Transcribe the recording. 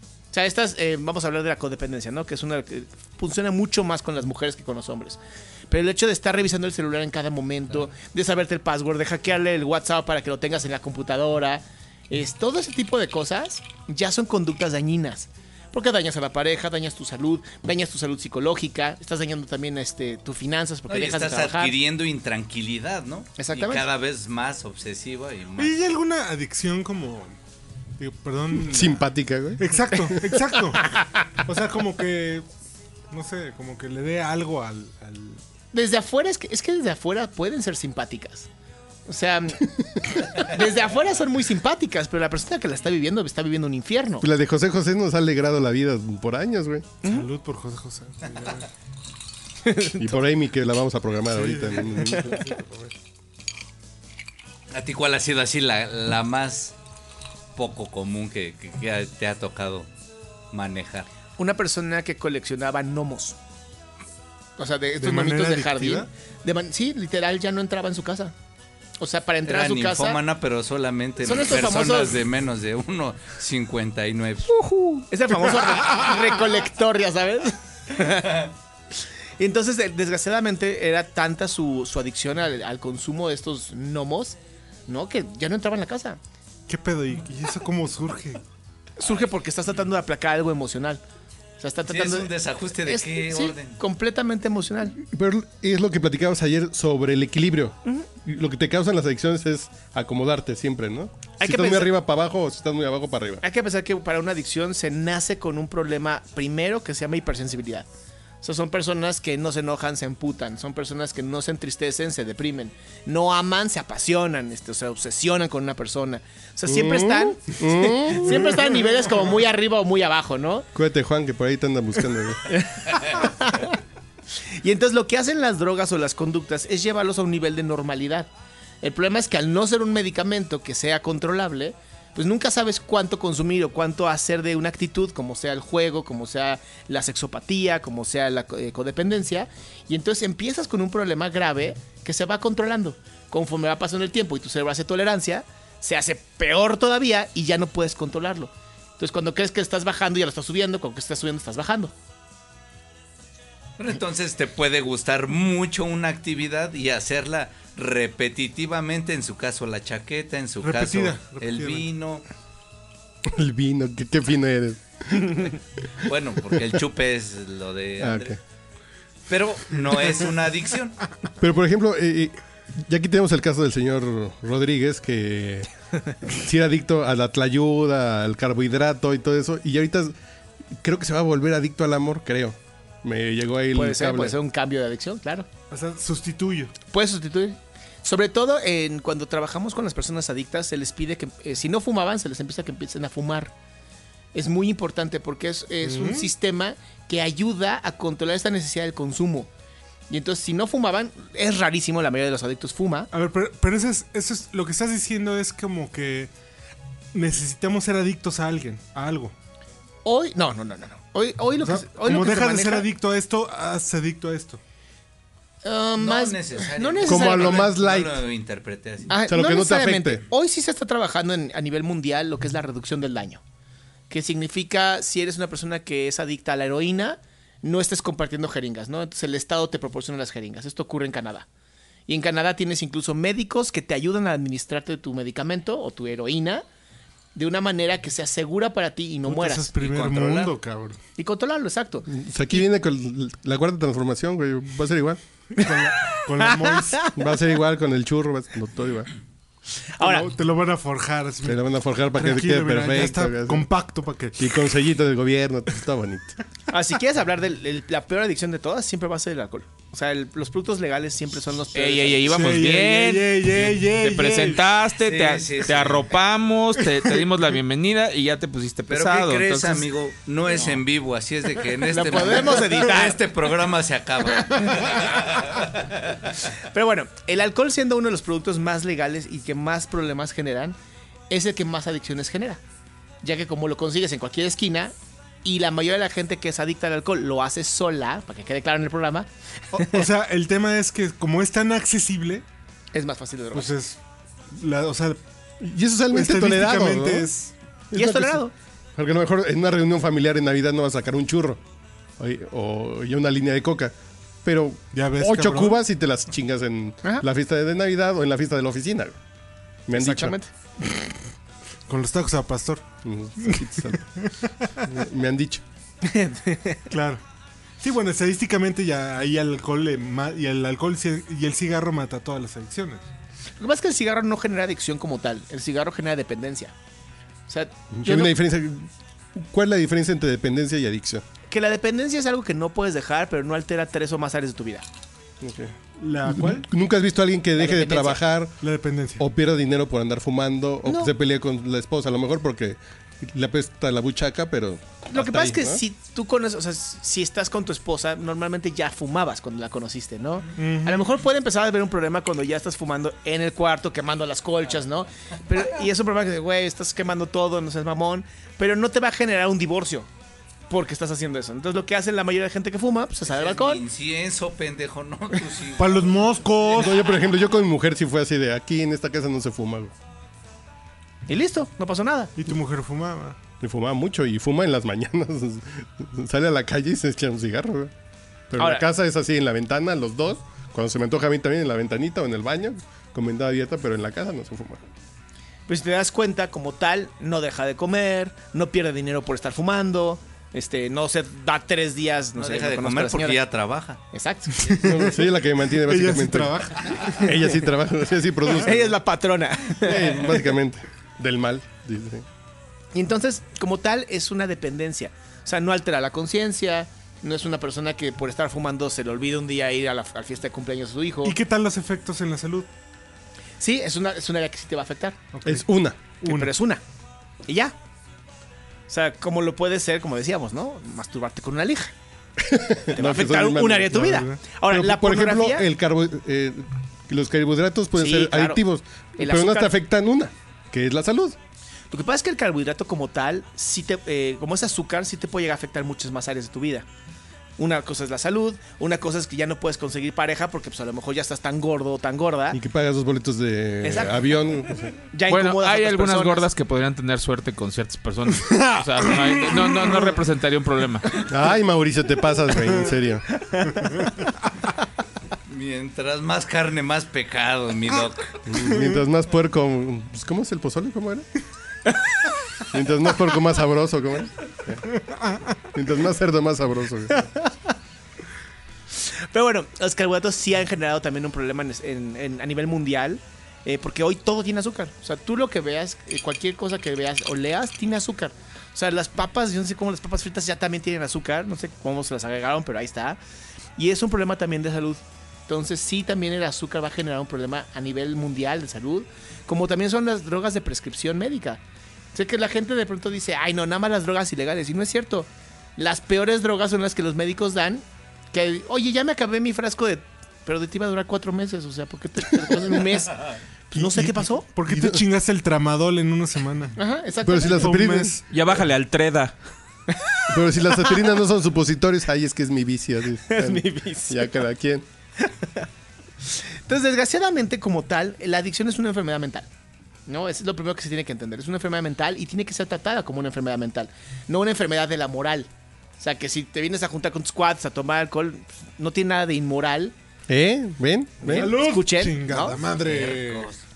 O sea, estas, eh, vamos a hablar de la codependencia, ¿no? Que es una que funciona mucho más con las mujeres que con los hombres. Pero el hecho de estar revisando el celular en cada momento, de saberte el password, de hackearle el WhatsApp para que lo tengas en la computadora, es, todo ese tipo de cosas ya son conductas dañinas. Porque dañas a la pareja, dañas tu salud, dañas tu salud psicológica, estás dañando también este, tus finanzas porque No, y dejas de estás trabajar. adquiriendo intranquilidad, ¿no? Exactamente. Y cada vez más obsesiva y más. Oye, ¿hay alguna adicción como. digo, perdón. la- Simpática, güey. Exacto, exacto. O sea, como que. No sé, como que le dé algo al. al- Desde afuera, es que, es que desde afuera pueden ser simpáticas. O sea, desde afuera son muy simpáticas, pero la persona que la está viviendo está viviendo un infierno. Pues la de José José nos ha alegrado la vida por años, güey. Salud por José José. Y por Amy, que la vamos a programar ahorita. ¿A ti cuál ha sido así la, la más poco común que, que- que ha- te ha tocado manejar? Una persona que coleccionaba gnomos. O sea, de estos ¿De monitos manera de jardín. adictiva? De man- sí, literal, ya no entraba en su casa. O sea, para Era entrar a su casa. ninfómana, pero solamente Son estos personas famosos- Uh, de menos de 1.59. Es el famoso re- recolector, ya sabes. Entonces, eh, desgraciadamente, era tanta su, su adicción al, al consumo de estos gnomos, ¿no? Que ya no entraba en la casa. ¿Qué pedo? ¿Y, y eso cómo surge? Surge porque estás tratando de aplacar algo emocional. O sea, está Sí, es tratando un desajuste de es- qué sí, orden. completamente emocional. Pero es lo que platicabas ayer sobre el equilibrio. Lo que te causan las adicciones es acomodarte siempre, ¿no? Hay si que estás muy pensar- arriba para abajo o si estás muy abajo para arriba. Hay que pensar que para una adicción se nace con un problema primero que se llama hipersensibilidad. O sea, son personas que no se enojan, se emputan. Son personas que no se entristecen, se deprimen. No aman, se apasionan, este, se obsesionan con una persona. O sea, siempre están, siempre están en niveles como muy arriba o muy abajo, ¿no? Cuídate, Juan, que por ahí te andan buscando, güey. Y entonces lo que hacen las drogas o las conductas es llevarlos a un nivel de normalidad. El problema es que al no ser un medicamento que sea controlable, pues nunca sabes cuánto consumir o cuánto hacer de una actitud, como sea el juego, como sea la sexopatía, como sea la co- eh, codependencia. Y entonces empiezas con un problema grave que se va controlando. Conforme va pasando el tiempo y tu cerebro hace tolerancia, se hace peor todavía y ya no puedes controlarlo. Entonces cuando crees que estás bajando, ya lo estás subiendo, cuando crees que estás subiendo, estás bajando. Pero entonces te puede gustar mucho una actividad y hacerla repetitivamente, en su caso la chaqueta, en su Repetida, caso el repetidamente. vino. El vino, qué, qué fino eres. Bueno, porque el chupe es lo de Ah, Andrés. Pero no es una adicción. Pero por ejemplo, eh, eh, ya aquí tenemos el caso del señor Rodríguez, que sí era adicto a la tlayuda, al carbohidrato y todo eso. Y ahorita creo que se va a volver adicto al amor, creo. Me llegó ahí el Puede ser, cable. puede ser un cambio de adicción, claro. O sea, sustituyo. Puedes sustituir. Sobre todo en cuando trabajamos con las personas adictas, se les pide que eh, si no fumaban, se les empieza que empiecen a fumar. Es muy importante porque es, es un sistema que ayuda a controlar esta necesidad del consumo. Y entonces, si no fumaban, es rarísimo, la mayoría de los adictos fuma. A ver, pero, pero eso, es, eso es. Lo que estás diciendo es como que. Necesitamos ser adictos a alguien, a algo. Hoy, no, no, no, no. no. Hoy, hoy lo O sea, que, se- hoy lo como que se dejas de maneja, ser adicto a esto, haz adicto a esto. ah, No más- necesariamente. no Como a necesariamente. lo más No light. lo interpreté así. Ah, O sea, lo que no te necesariamente. afecte. Hoy sí se está trabajando en- a nivel mundial lo que es la reducción del daño. Que significa, si eres una persona que es adicta a la heroína, no estés compartiendo jeringas, ¿no? Entonces el Estado te proporciona las jeringas. Esto ocurre en Canadá. Y en Canadá tienes incluso médicos que te ayudan a administrarte tu medicamento o tu heroína de una manera que sea segura para ti y no Puta, Eso es mueras. primer controlar. mundo, cabrón. Y controlarlo, exacto. O sea, aquí viene con la cuarta transformación, güey. Va a ser igual. Con la, con la Mois. Va a ser igual con el churro, va a ser no, todo igual. Ahora, Te lo- te lo van a forjar. así. Te la van a forjar para que Tranquilo, quede mira, ya perfecto. está güey, así. compacto para que. Y con sellito del gobierno, todo está bonito. ah, si quieres hablar de la peor adicción de todas, siempre va a ser el alcohol. O sea, el- los productos legales siempre son los peores. Ey, ey, ey, íbamos Sí, bien. ey, ey, ey, ey, te ey. presentaste, Sí, te, sí, te sí. arropamos, te, te dimos la bienvenida y ya te pusiste Pero pesado. ¿qué crees, entonces- amigo? No es en vivo, así es de que en este podemos editar. este programa se acaba. Pero bueno, el alcohol siendo uno de los productos más legales y que más problemas generan, es el que más adicciones genera. Ya que como lo consigues en cualquier esquina y la mayoría de la gente que es adicta al alcohol lo hace sola, para que quede claro en el programa, O, o sea, el tema es que como es tan accesible, es más fácil de drogar. pues es. la- o sea, Y eso es realmente tolerado. ¿no? Pues, estadísticamente es. y es tolerado. Porque a lo mejor en una reunión familiar en Navidad no va a sacar un churro. Oye, O y una línea de coca. Pero Ya ves, ocho cabrón. cubas y te las chingas en Ajá. la fiesta de Navidad o en la fiesta de la oficina. güey. Me han dicho. Exactamente. Con los tacos a pastor. Me han dicho. Claro. Sí, bueno, estadísticamente ya ahí el alcohol le ma- y el alcohol ci- y el cigarro mata todas las adicciones. Lo que pasa es que el cigarro no genera adicción como tal. El cigarro genera dependencia. O sea, Hay yo no- una diferencia. ¿Cuál es la diferencia entre dependencia y adicción? que la dependencia es algo que no puedes dejar, pero no altera tres o más áreas de tu vida. ¿La cuál? ¿Nunca has visto a alguien que deje de dependencia. trabajar La dependencia. o pierda dinero por andar fumando o No. se pelea con la esposa? A lo mejor porque le apesta la buchaca, pero. Lo que hasta pasa ahí, es que ¿no? si tú conoces, o sea, si estás con tu esposa, normalmente ya fumabas cuando la conociste, ¿no? Ujú. A lo mejor puede empezar a haber un problema cuando ya estás fumando en el cuarto, quemando las colchas, ¿no? Pero, y es un problema que, güey, estás quemando todo, no seas mamón, pero no te va a generar un divorcio porque estás haciendo eso. Entonces lo que hace la mayoría de gente que fuma, pues se sale al Mi balcón. Incienso, pendejo, no, tú sí. Para los moscos. No, yo, por ejemplo, yo con mi mujer sí fue así de aquí en esta casa no se fuma. güey. Y listo, no pasó nada. Y tu mujer fumaba. Y fumaba mucho y fuma en las mañanas. Sale a la calle y se echa un cigarro. güey. Pero en Ahora- la casa es así, en la ventana, los dos. Cuando se me antoja a mí también, en la ventanita o en el baño, con ventana abierta, pero en la casa no se fuma. Pues si te das cuenta, como tal, no deja de comer, no pierde dinero por estar fumando, este, no se da tres días, no, No sé, deja no de conozco a comer la porque señora. ya trabaja. Exacto. No, sí, es la que me mantiene Ella básicamente. sí trabaja. Ella sí trabaja, ella sí produce. Ella es la patrona. Sí, básicamente. Del mal. dice. Y entonces, como tal, es una dependencia. O sea, no altera la conciencia, no es una persona que por estar fumando se le olvida un día ir a la, a la fiesta de cumpleaños de su hijo. ¿Y qué tal los efectos en la salud? Sí, es una, es una área que sí te va a afectar, Ok. Es una. pero es una. Y ya. O sea, como lo puede ser, como decíamos, ¿no? Masturbarte con una lija. Te va a No, que afectar son un, malos, área de tu la vida. verdad. Ahora, Pero, la por ejemplo, pornografía... el carbo- eh, los carbohidratos pueden Sí, ser claro. adictivos, El pero no azúcar. te afectan una, que es la salud. Lo que pasa es que el carbohidrato como tal, sí te, eh, como es azúcar, sí te puede llegar a afectar muchas más áreas de tu vida. Una cosa es la salud, una cosa es que ya no puedes conseguir pareja porque pues a lo mejor ya estás tan gordo o tan gorda. Y que pagas dos boletos de Ah. Exacto. avión. o sea, Ya Bueno, incomodas a hay otras algunas personas. gordas que podrían tener suerte con ciertas personas. O sea, no, hay- no, no, no representaría un problema. Ay, Mauricio, te pasas, güey, en serio. Mientras más carne, más pecado, mi doc. Mientras más puerco. pues, ¿Cómo es el pozole? ¿Cómo era? Mientras más puerco, más sabroso. ¿Cómo era? Mientras más cerdo, más sabroso. güey. Pero bueno, los carbohidratos sí han generado también un problema en- en- en- a nivel mundial. eh, porque hoy todo tiene azúcar. O sea, tú lo que veas, eh, cualquier cosa que veas o leas, tiene azúcar. O sea, las papas, yo no sé cómo las papas fritas ya también tienen azúcar. No sé cómo se las agregaron, pero ahí está. Y es un problema también de salud. Entonces sí, también el azúcar va a generar un problema a nivel mundial de salud. Como también son las drogas de prescripción médica. Sé que la gente de pronto dice, ay no, nada más las drogas ilegales. Y no es cierto. Las peores drogas son las que los médicos dan. Que, oye, ya me acabé mi frasco de... Pero de ti iba a durar cuatro meses, o sea, ¿por qué te te lo pones en un mes? Pues, no sé qué pasó. ¿Por qué te chingaste el tramadol en una semana? Ajá, exacto. Pero si las Un aspirinas, mes. Ya bájale al Treda. pero si las aspirinas no son supositorios, ay, es que es mi vicio. Es mi vicio. Ya cada quien. Entonces, desgraciadamente, como tal, la adicción es una enfermedad mental. No, eso es lo primero que se tiene que entender. Es una enfermedad mental y tiene que ser tratada como una enfermedad mental, no una enfermedad de la moral. O sea, que si te vienes a juntar con tus cuates a tomar alcohol, pues, no tiene nada de inmoral. ¿Eh? ¿Ven? ¿Ven? ¿Ven? Escuchen. Chingada ¿no? madre.